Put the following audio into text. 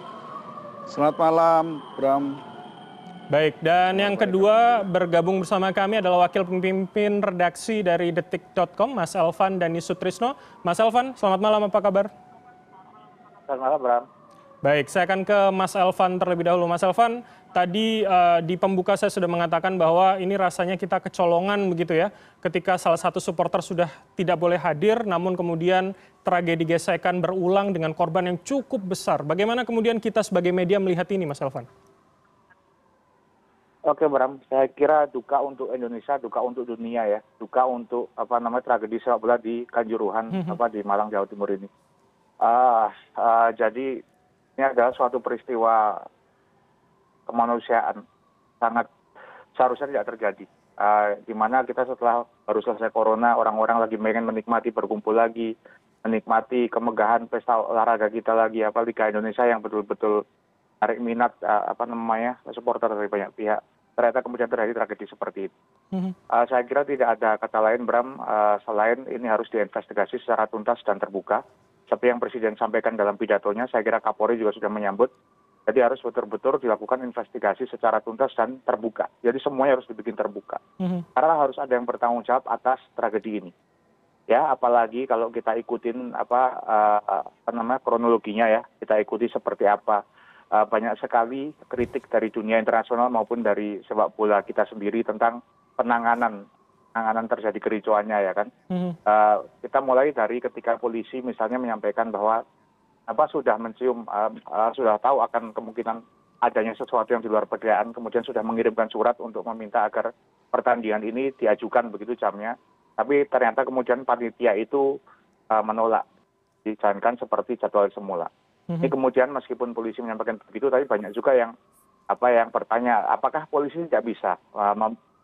Selamat malam, Bram. Baik, dan yang kedua bergabung bersama kami adalah Wakil Pemimpin Redaksi dari Detik.com, Mas Elvan dan Sutrisno. Mas Elvan, selamat malam, apa kabar? Selamat malam, Bram. Baik, saya akan ke Mas Elvan terlebih dahulu. Mas Elvan, tadi uh, di pembuka saya sudah mengatakan bahwa ini rasanya kita kecolongan begitu ya, ketika salah satu supporter sudah tidak boleh hadir, namun kemudian tragedi gesekan berulang dengan korban yang cukup besar. Bagaimana kemudian kita sebagai media melihat ini, Mas Elvan? Oke, Bram. Saya kira duka untuk Indonesia, duka untuk dunia ya, duka untuk apa namanya tragedi sepak bola di Kanjuruhan, -hmm. apa di Malang, Jawa Timur ini. Uh, uh, jadi ini adalah suatu peristiwa kemanusiaan. Sangat seharusnya tidak terjadi. Uh, di mana kita setelah baru selesai corona orang-orang lagi pengen menikmati berkumpul lagi menikmati kemegahan pesta olahraga kita lagi apa Liga Indonesia yang betul-betul tarik minat uh, apa namanya supporter dari banyak pihak. Ternyata kemudian terjadi tragedi seperti itu. Mm-hmm. Uh, saya kira tidak ada kata lain Bram. Uh, selain ini harus diinvestigasi secara tuntas dan terbuka seperti yang presiden sampaikan dalam pidatonya saya kira kapolri juga sudah menyambut. Jadi harus betul betul dilakukan investigasi secara tuntas dan terbuka. Jadi semuanya harus dibikin terbuka. Mm-hmm. karena harus ada yang bertanggung jawab atas tragedi ini. Ya apalagi kalau kita ikutin apa uh, apa namanya kronologinya ya kita ikuti seperti apa. Uh, banyak sekali kritik dari dunia internasional maupun dari sepak bola kita sendiri tentang penanganan penanganan terjadi kericuannya ya kan. Hmm. Uh, kita mulai dari ketika polisi misalnya menyampaikan bahwa apa sudah mencium uh, uh, sudah tahu akan kemungkinan adanya sesuatu yang di luar perkiraan kemudian sudah mengirimkan surat untuk meminta agar pertandingan ini diajukan begitu jamnya tapi ternyata kemudian panitia itu uh, menolak dijalankan seperti jadwal semula. Hmm. Ini kemudian meskipun polisi menyampaikan begitu tapi banyak juga yang apa yang bertanya apakah polisi tidak bisa uh,